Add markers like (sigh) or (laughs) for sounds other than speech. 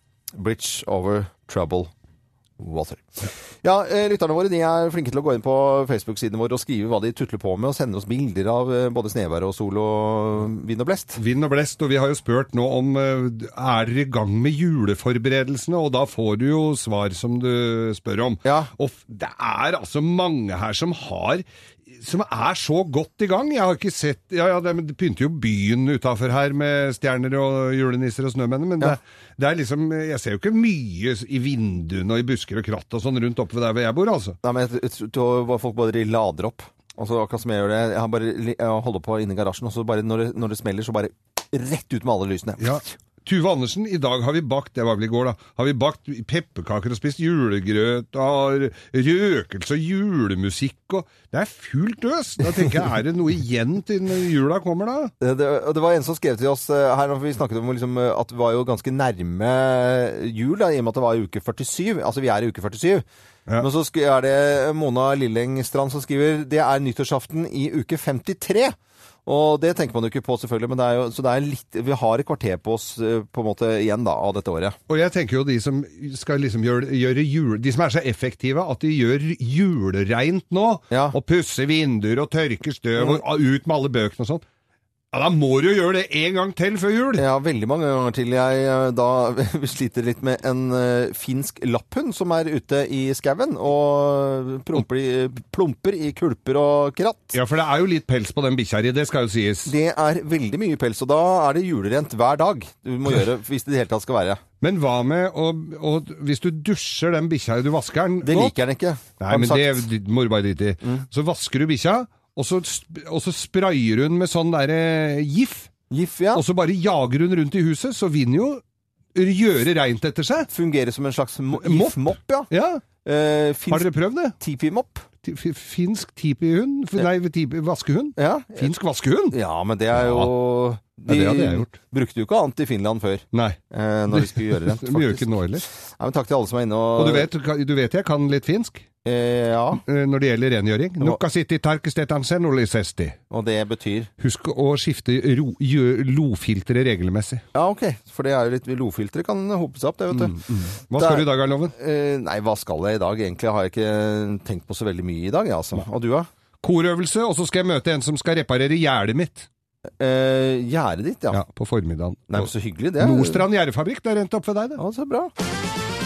Bridge over trouble water. Ja, eh, lytterne våre de er flinke til å gå inn på Facebook-siden vår og skrive hva de tutler på med, og sende oss bilder av eh, både snevær og sol og vind og blest. Vind og blest, og vi har jo spurt nå om eh, er dere i gang med juleforberedelsene, og da får du jo svar som du spør om. Og f- det er altså mange her som har som er så godt i gang. Jeg har ikke sett Ja, ja, det, men det pynter jo byen utafor her med stjerner og julenisser og snømenn, men det, det er liksom Jeg ser jo ikke mye i vinduene og i busker og kratt og sånn rundt oppe ved der hvor jeg bor, altså. Nei, men jeg tror- tror folk bare lader opp. Altså, akkurat som jeg gjør det. Jeg, har bare, li- jeg holder på inne i garasjen, og så bare når det, når det smeller, så bare rett ut med alle lysene. Ja. Tuve Andersen, i dag har vi bakt det var vel i går da, har vi bakt pepperkaker og spist julegrøt og røkelse og julemusikk. Og det er fullt øs! Da tenker jeg, er det noe igjen til når jula kommer da? Det, Eh, det, og det var en som skrev til oss eh, her, for vi snakket om liksom, eh, at det var jo ganske nærme eh, jul, da, i og med at det var i uke 47. Altså, vi er i uke 47. Men så sk- er det Mona Lillengstrand som skriver det er nyttårsaften i uke 53. Og det tenker man jo ikke på, selvfølgelig, men det er jo, så det er litt, vi har et kvarter på oss eh, på en måte igjen da, av dette året. Og jeg tenker jo de som skal liksom gjøre, gjøre jul, de som er så effektive at de gjør julereint nå, og pusser vinduer og tørker støv og ut med alle bøkene og sånn. Ja, da må du jo gjøre det en gang til før jul! Ja, veldig mange ganger til. Jeg eh, da (laughs) sliter litt med en eh, finsk lapphund som er ute i skauen og promper i, plumper i kulper og kratt. Ja, for det er jo litt pels på den bikkja di, det skal jo sies. Det er veldig mye pels, og da er det julerent hver dag du må (laughs) gjøre hvis det i det hele tatt skal være. Men hva med å, å Hvis du dusjer den bikkja du vasker den Det nå- liker Mm. han ikke. Nei, har de men det sagt. det må du bare drite i. Så vasker du bikkja, og så, sp- og så sprayer hun med sånn derre gif. Og så bare jager hun rundt i huset, så vinner jo gjøre reint etter seg. Fungerer som en slags mo mopp, ja. Eh, finsk, Har dere prøvd det? Tipi-mopp. Finsk tipihund? F- Nei, tipi, vaskehund? Finsk vaskehund? Ja, men det er jo Ja, det hadde jeg gjort. brukte jo ikke annet i Finland før. Nei. Eh, når de (laughs) skulle gjøre rent, De gjør ikke nå heller. Nei, men takk til alle som er inne og Og du vet, du vet jeg kan litt finsk? Eh, eh, ja. Når det gjelder rengjøring. Nukka sitti tarkestetan senolisesti. Og det betyr Husk å skifte ro, gjø- lofilteret regelmessig. Ja, OK. For det er jo litt Lofilteret kan hope seg opp, det, vet du. Mm, Hva skal du i dag, Arloven? nei, hva skal jeg i dag? Egentlig har jeg ikke tenkt på så veldig mye i dag, jeg, altså. Og du, da? Korøvelse, og så skal jeg møte en som skal reparere gjerdet mitt. Eh, gjerdet ditt, ja. ja. På formiddagen. Nei, men så hyggelig, det. Nordstrand gjerdefabrikk, det er rent opp for deg, det. Ja, så bra.